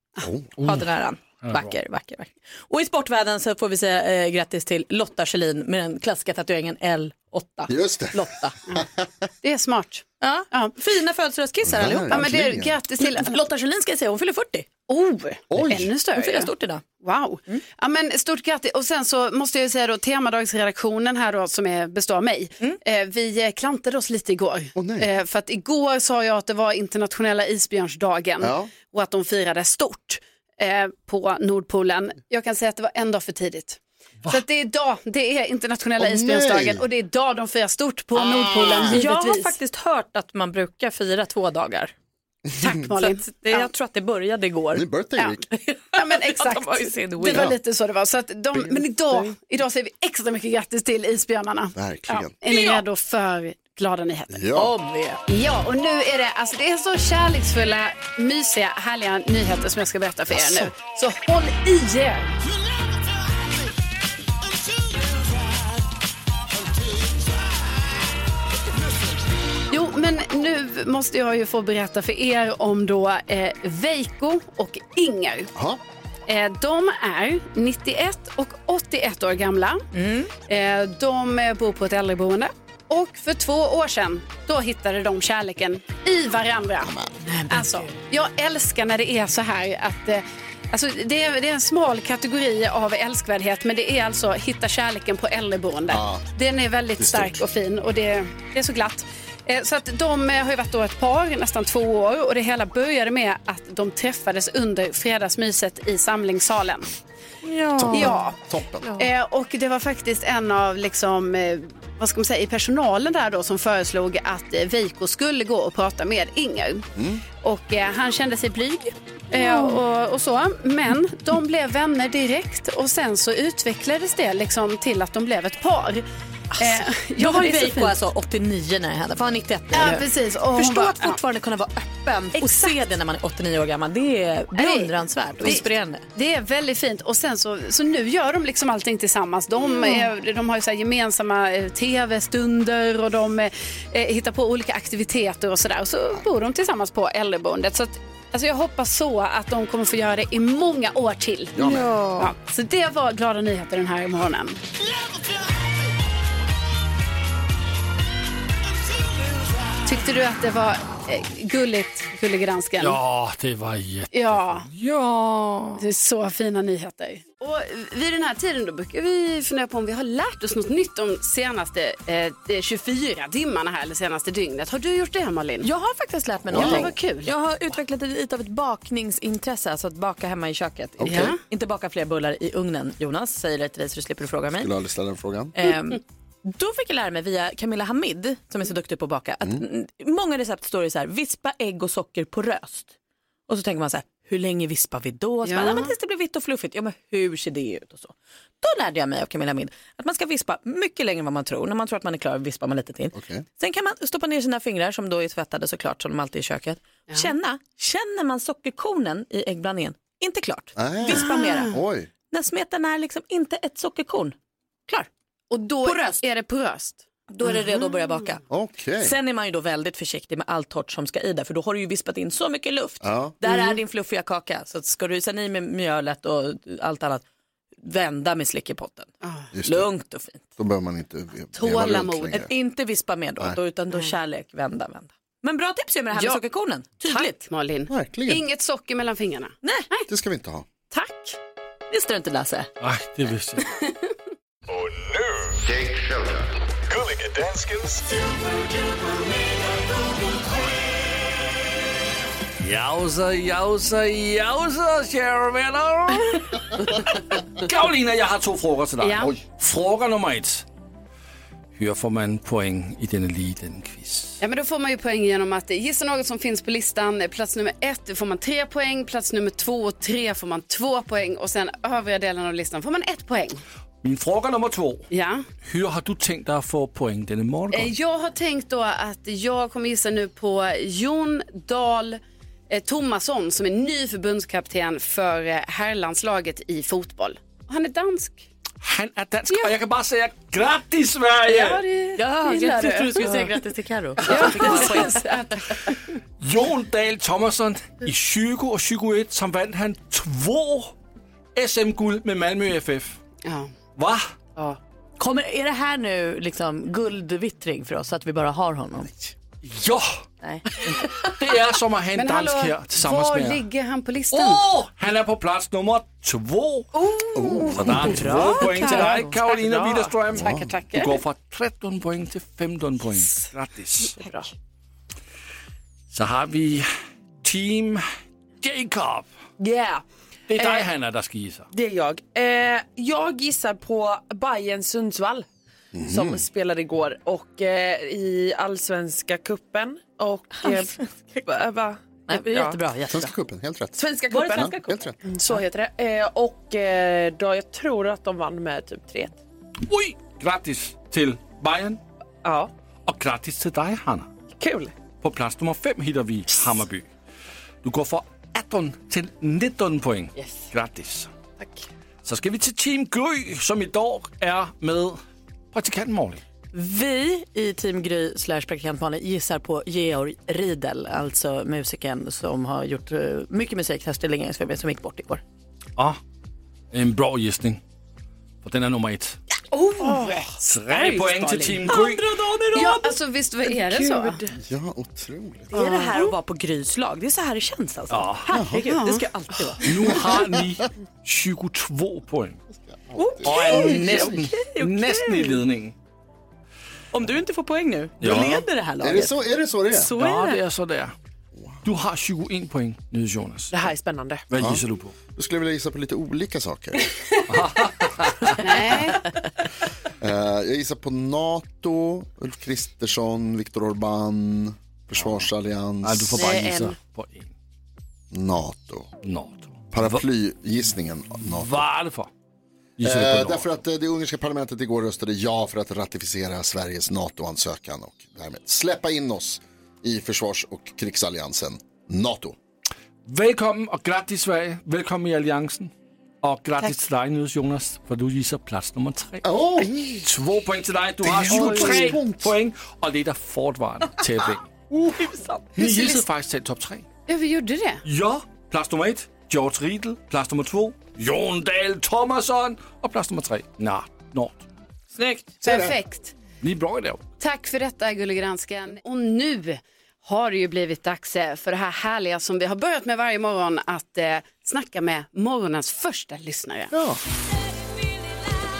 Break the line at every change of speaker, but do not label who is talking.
Oh,
Har den här. Vacker, vacker, vacker. Och i sportvärlden så får vi säga eh, grattis till Lotta Schelin med den klassiska tatueringen L8.
Just det.
Lotta.
Det är smart.
Ja.
Ja.
Fina födelsedagskissar allihopa.
Ja, men det är
Verkligen.
grattis till...
Lotta Schelin ska jag säga, hon fyller 40.
Oh,
Oj.
ännu större.
Hon firar
ju.
stort idag.
Wow.
Mm.
Ja, men stort grattis. Och sen så måste jag ju säga då, temadagsredaktionen här då som är, består av mig. Eh, vi eh, klantade oss lite igår.
Mm. Åh, nej.
eh, för att igår sa jag att det var internationella isbjörnsdagen
Ja.
och att de firade stort eh, på Nordpolen. Jag kan säga att det var en dag för tidigt. Så att det är idag, det är internationella
Åh,
isbjörnsdagen
nej. Ah.
och det är idag de firar stort på Nordpolen givetvis.
Ah. Jag har faktiskt hört att man brukar fira två dagar.
Tack
Så
Malin.
att det,
Ja.
Jag tror att det började igår.
Ny birthday week.
Ja men
Ja,
exakt.
de var ju sin
det
win.
var lite så det var. Så att de, men idag, idag säger vi extra mycket grattis till isbjörnarna.
Verkligen.
Är ni redo för glada nyheter?
Ja.
Om det.
Ja, och nu är det, alltså det är så kärleksfulla, mysiga, härliga nyheter som jag ska berätta för er nu. Så håll i er! Jo, men nu måste jag ju få berätta för er om då eh, Veiko och Inger.
Ja.
Eh, De är 91 och 81 år gamla. Eh, De eh, bor på ett äldreboende. Och för två år sedan, då hittade de kärleken i varandra. Alltså, jag älskar när det är så här att eh, Alltså, det, är, det är en smal kategori av älskvärdhet men det är alltså hitta kärleken på äldreboende.
Ja.
Den är väldigt
är
stark
stort.
och fin och det, det är så glatt. Eh, Så att de eh, har ju varit då ett par i nästan två år och det hela började med att de träffades under fredagsmyset i samlingssalen.
Toppen.
Ja.
Toppen.
Eh, Och det var faktiskt en av liksom, eh, vad ska man säga, i personalen där då som föreslog att eh, Veiko skulle gå och prata med Inger. Och eh, han kände sig blyg. eh, Och, och så. Men de blev vänner direkt och sen så utvecklades det liksom till att de blev ett par. Eh,
Jag var
det
ju
är så
Veiko
fint.
alltså 89 när jag hände, för han är 91 nu.
Ja, precis. Och hon
Förstå
bara,
att
ja.
fortfarande kunna vara öppen och
Exakt.
se det när man är 89 år gammal. Det är beundransvärt och
Det-
inspirerande.
Det är väldigt fint. Och sen så, så nu gör de liksom allting tillsammans. De, är, de har ju så här gemensamma eh, tv-stunder och de eh, hittar på olika aktiviteter och sådär. Och så bor de tillsammans på äldreboendet. Så att, alltså jag hoppas så att de kommer få göra det i många år till.
Jag med.
Ja, så det var glada nyheter den här morgonen. Tyckte du att det var eh, gulligt, gullig dansken.
Ja, det var jätte...
Ja,
Ja.
det är så fina nyheter. Och vid den här tiden då brukar vi fundera på om vi har lärt oss något nytt de senaste eh, de 24 timmarna här, eller senaste dygnet. Har du gjort det Malin?
Jag har faktiskt lärt mig
Ja,
någonting.
vad kul.
Jag har utvecklat lite av ett bakningsintresse, alltså att baka hemma i köket.
Okej.
Inte- Inte baka fler bullar i ugnen, Jonas. Säger det till dig så du slipper fråga mig.
Skulle aldrig ställa den frågan.
Ehm, då fick jag lära mig via Camilla Hamid, som är så duktig på att baka, att mm. många recept står det så här, vispa ägg och socker på röst. Och så tänker man så här, hur länge vispar vi då? Så
Ja.
bara, "Nej, men tills det blir vitt och fluffigt. Ja, men hur ser det ut? Och så. Då lärde jag mig av Camilla Hamid att man ska vispa mycket längre än vad man tror. När man tror att man är klar vispar man lite till.
Okej.
Sen kan man stoppa ner sina fingrar som då är tvättade såklart, som de alltid är i köket. Känna, känner man sockerkornen i äggblandningen? Inte klart.
Nej.
Vispa mera.
Ah. Oj,
När smeten är liksom inte ett sockerkorn, klar.
Och då
På röst.
är det på röst.
Då är det redo att börja baka.
okej.
Sen är man ju då väldigt försiktig med allt torrt som ska i där för då har du ju vispat in så mycket luft.
Ja.
Där är din fluffiga kaka. Så att ska du sen i med mjölet och allt annat, vända med slickepotten.
Mm, Just det.
Lugnt och fint.
Då behöver man inte veva
Tålamod.
runt längre.
Inte vispa med då, då utan då kärlek, vända, vända. Men bra tips ju med det här med
Ja.
sockerkornen. Tydligt.
Tack Malin.
Verkligen.
Inget socker mellan fingrarna.
Nej,
Det ska vi inte ha.
tack. Visste du inte Lasse?
Nej, det visste jag. Jausa, jausa, jausa, kära vänner! Karolina, jag har två frågor till dig.
Ja. Oj.
Fråga nummer ett. Hur får man poäng i denna liten quiz?
Ja, men då får man ju poäng genom att eh, gissa något som finns på listan. Eh, Plats nummer ett får man tre poäng, plats nummer två och tre får man två poäng och sen övriga delen av listan får man ett poäng.
Min fråga nummer två.
Ja.
Hur har du tänkt dig att få poäng denna morgon?
Eh, Jag har tänkt då att jag kommer gissa nu på Jon Dahl eh, Tomasson som är ny förbundskapten för eh, herrlandslaget i fotboll. Och Han är dansk.
Han är dansk och jag kan bara säga grattis Sverige!
det
jag
gillar
trodde du
du.
skulle säga grattis till Carro.
Jon Dahl Thomasson i 20 och 21 som vann han två SM-guld med Malmö FF.
Ja.
Va?
Kommer, är det här nu liksom guldvittring för oss, så att vi bara har honom?
Ja!
Nej.
Det är som att ha en
Men
dansk
hallå,
här tillsammans med
var
er.
ligger han på listan?
Åh! Han är på plats nummer två.
Uh,
Så det är två poäng till dig Karolina Widerström.
Tackar,
Du
tackar.
går från 13 poäng till 15 poäng. Grattis. Så har vi Team Jacob.
Yeah.
Det är
Øh,
dig Hanna där ska gissa.
Det är jag. Eh, jag gissar på Bayern Sundsvall
Mhm.
som spelade igår och eh, i allsvenska cupen och... Eh, va- va?
Nej,
Ja.
jättebra, jättebra.
Svenska cupen, helt rätt.
Svenska
Var det
cupen.
Svenska
Helt rätt.
Så heter det. Eh, och eh, då jag tror att de vann med typ 3
Oj! Grattis till Bayern
Ja,
och grattis till dig Hanna.
kul.
På plats nummer fem hittar vi Hammarby. Du går från 18 till 19 poäng. Grattis.
Tack.
Så ska vi till Team Gry som idag är med praktikanten Malin.
Vi i Team Gry slash praktikantmannen gissar på Georg Riedel, alltså musikern som har gjort eh, mycket musik här till länge som gick bort igår.
Ja, en bra gissning. För den är nummer ett. Oh, Tre poäng till Team Gry.
Ja, alltså visst vad är det så?
Ja, otroligt.
Är det här att vara på Grys lag? Det är så här det känns alltså.
Ja.
Herregud, det ska alltid vara.
Nu har ni 22 poäng. Och är nästan, nästan i ledningen.
Om du inte får poäng nu, då
Ja.
leder det här laget.
Är det så är det, så det är?
Så
Ja,
är
det
det.
är så det är. Du har 21 poäng nu Jonas.
Det här är spännande.
Vad gissar du på?
Då skulle jag vilja gissa på lite olika saker.
Nej.
Eh, jag gissar på NATO, Ulf Kristersson, Viktor Orbán, försvarsallians,
Nej, du får bara
Det är
gissa
en.
på en.
NATO.
NATO.
Paraplygissningen NATO.
Varför? Gissar du
Eh,
på NATO?
därför att eh, det ungerska parlamentet igår röstade ja för att ratificera Sveriges NATO-ansökan och därmed släppa in oss i försvars och krigsalliansen NATO.
Välkommen och grattis Sverige. Välkommen i alliansen. Och grattis till dig nu Jonas, för du gissar plats nummer tre.
Åh,
Två poäng till dig. Du
var
har 23
tungt.
poäng och leder fortfarande tävling. Ni gissade faktiskt till topp tre.
Ja, vi gjorde det.
Ja, plats nummer ett, George Riedel. Plats nummer två, Jon Dahl Thomasson. Och plats nummer tre, Nart. Nart.
Perfekt.
Ni är bra idag.
Tack för detta, gullig gransken. Och nu har det ju blivit dags eh, för det här härliga som vi har börjat med varje morgon att eh, snacka med morgonens första lyssnare.